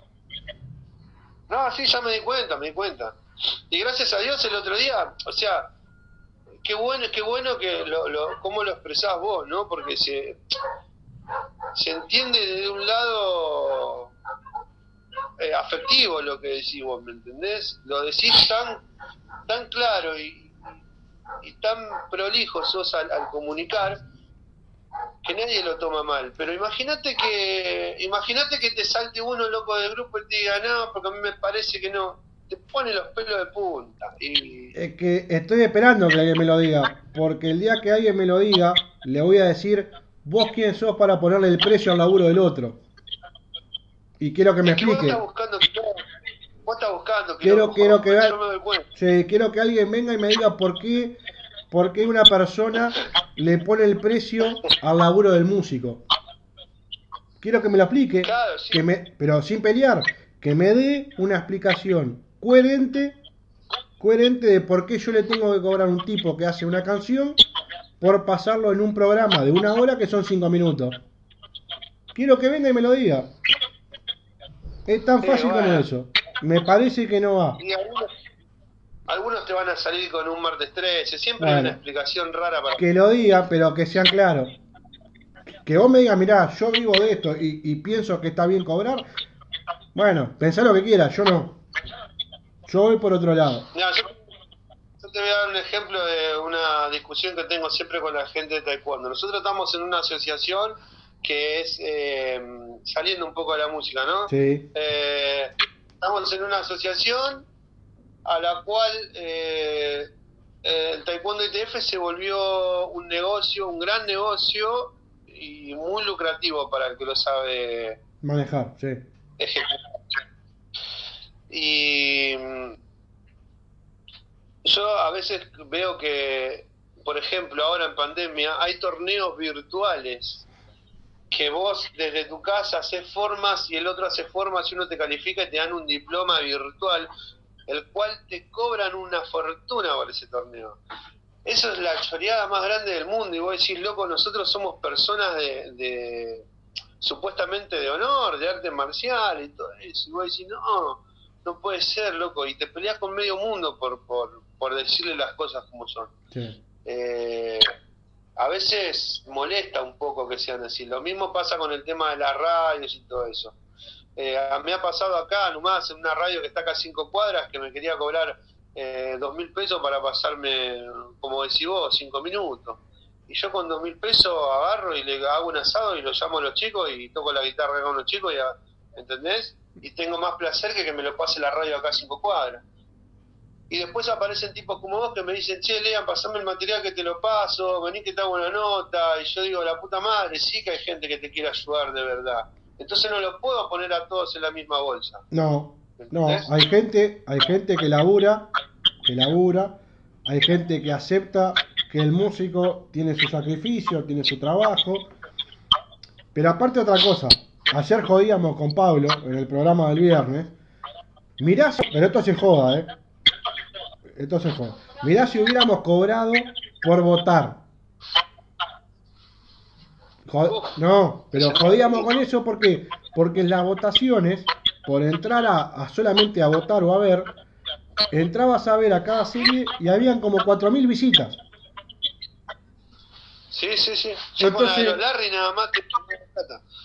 No, sí, ya me di cuenta, me di cuenta. Y gracias a Dios el otro día, o sea, qué bueno, qué bueno que lo, lo, cómo lo expresás vos, ¿no? Porque se, se entiende desde un lado eh, afectivo lo que decís vos, ¿me entendés? Lo decís tan, tan claro y, y tan prolijo sos al, comunicar que nadie lo toma mal. Pero imagínate que imagínate que te salte uno loco del grupo y te diga, no, porque a mí me parece que no. Te pone los pelos de punta. Y Es que estoy esperando que alguien me lo diga, porque el día que alguien me lo diga, le voy a decir, vos quién sos para ponerle el precio al laburo del otro. Y quiero que me es que vos explique. estás buscando quilombo. Vos estás buscando Quiero, quiero que sí, quiero que alguien venga y me diga por qué, por qué una persona le pone el precio al laburo del músico. Quiero que me lo explique, Claro, sí. que me, pero sin pelear, que me dé una explicación coherente, coherente de por qué yo le tengo que cobrar a un tipo que hace una canción por pasarlo en un programa de una hora que son cinco minutos. Quiero que venga y me lo diga. Es tan fácil como bueno. eso. Me parece que no va. Y algunos, algunos te van a salir con un martes 13, siempre hay una explicación rara para... Que lo diga, pero que sean claros. Que vos me digas, mirá, yo vivo de esto y, y pienso que está bien cobrar. Bueno, pensá lo que quieras, yo no. Yo voy por otro lado. Yo te voy a dar un ejemplo de una discusión que tengo siempre con la gente de Taekwondo. Nosotros estamos en una asociación que es eh, saliendo un poco de la música, ¿no? Sí, Eh, estamos en una asociación a la cual eh, eh, el Taekwondo ITF se volvió un negocio, un gran negocio y muy lucrativo para el que lo sabe manejar, sí. ejecutar. Y mm, yo a veces veo que, por ejemplo, ahora en pandemia hay torneos virtuales que vos desde tu casa haces formas y el otro hace formas y uno te califica y te dan un diploma virtual, el cual te cobran una fortuna por ese torneo. Eso es la choreada más grande del mundo y vos decís, loco, nosotros somos personas de, de supuestamente de honor, de arte marcial y todo eso. Y vos decís, no, no puede ser, loco. Y te peleas con medio mundo por, por, por decirle las cosas como son. sí. Eh, a veces molesta un poco que sean así. Lo mismo pasa con el tema de las radios y todo eso. Eh, me ha pasado acá, nomás, en una radio que está acá a cinco cuadras, que me quería cobrar eh, dos mil pesos para pasarme, como decís vos, cinco minutos. Y yo con dos mil pesos agarro y le hago un asado y lo llamo a los chicos y toco la guitarra con los chicos, y a- ¿entendés? Y tengo más placer que que me lo pase la radio acá a cinco cuadras. Y después aparecen tipos como vos que me dicen, che, Lean, pasame el material que te lo paso, vení que te hago una nota. Y yo digo, la puta madre, sí que hay gente que te quiere ayudar de verdad. Entonces no lo puedo poner a todos en la misma bolsa. No, no, hay gente, hay gente que labura, que labura, hay gente que acepta que el músico tiene su sacrificio, tiene su trabajo. Pero aparte otra cosa, ayer jodíamos con Pablo en el programa del viernes. Mirá, si- pero esto se joda, eh. Esto se joda. Mirá si hubiéramos cobrado por votar. Jo- no, pero jodíamos con eso porque porque en las votaciones, por entrar a, a solamente a votar o a ver, entrabas a ver a cada serie y habían como 4.000 visitas. Sí, sí, sí. Entonces- Larry nada más que plata.